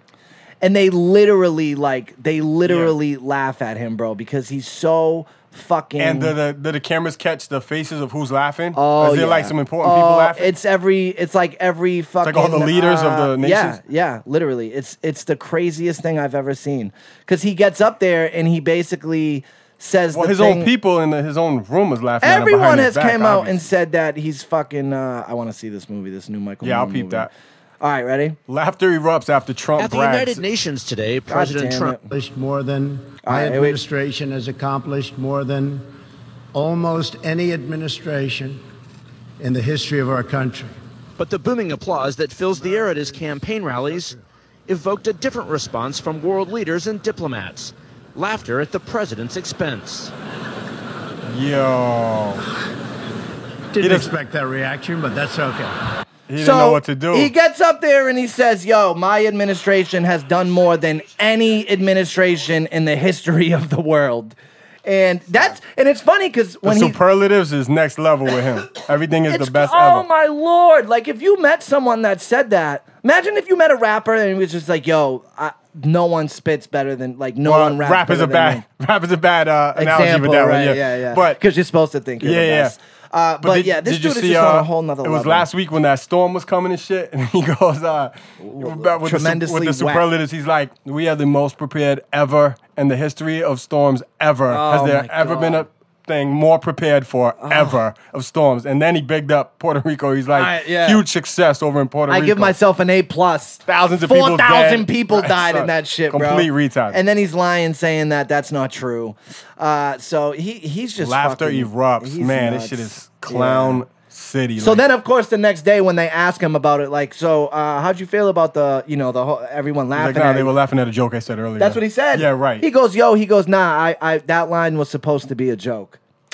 and they literally like they literally laugh at him, bro, because he's so fucking. And did the, did the cameras catch the faces of who's laughing? Mm. oh, is there yeah. like some important people Oh, laughing? It's every. It's like every fucking. all the leaders of the Yeah, nations? yeah, literally. It's it's the craziest thing I've ever seen because he gets up there and he basically says Well, the his thing- own people in the, his own room was laughing. at him behind Everyone has his back, came out and obviously. said that he's fucking. Uh, I want to see this movie, this new Michael. Yeah, I'll Moore peep movie. that. All right, ready? laughter erupts after Trump At the brags. United Nations today, President damn Trump. it. accomplished more than All right, my wait. administration has accomplished more than almost any administration in the history of our country. But the booming applause that fills the air at his campaign rallies evoked a different response from world leaders and diplomats. Laughter at the president's expense. Yo, Didn't is- expect that reaction, but that's okay. he didn't know what to do. He gets up there and he says, "Yo, my administration has done more than any administration in the history of the world." And that's and it's funny because The when he superlatives is next level with him. Everything is it's, the best oh ever. my lord! Like if you met someone that said that, imagine if you met a rapper and he was just like, "Yo, I, no one spits better than like no Well, one raps." rap is better a than bad me." rap is a bad uh, analogy example, with that right? one. yeah, Yeah, yeah, But because you're supposed to think you're yeah, the yeah. best. Uh, but, did- yeah, this did you dude is see, just on uh, a whole nother It level. was last week when that storm was coming and shit, and he goes, uh, about with, the, su- Tremendously with the whack. superlatives, he's like, "We are the most prepared ever in the history of storms ever. Oh, Has there my ever been a God. thing more prepared for ever of storms?" And then he bigged up Puerto Rico. He's like, I- yeah. "Huge success over in Puerto I Rico." give myself an A plus. Thousands of Four people thousand dead. people Right, died in son. that shit, bro. Complete retard. And then he's lying, saying that that's not true. Uh, so he he's just laughter fucking- erupts. he's Man, nuts. this shit is Yeah. clown city. So like, then, of course, the next day when they ask him about it, like, so uh, how'd you feel about the, you know, the whole everyone laughing? Like, nah, at they you?" were laughing at a joke I said earlier. That's what he said. Yeah, right. He goes, yo, he goes, nah, I, I, that line was supposed to be a joke.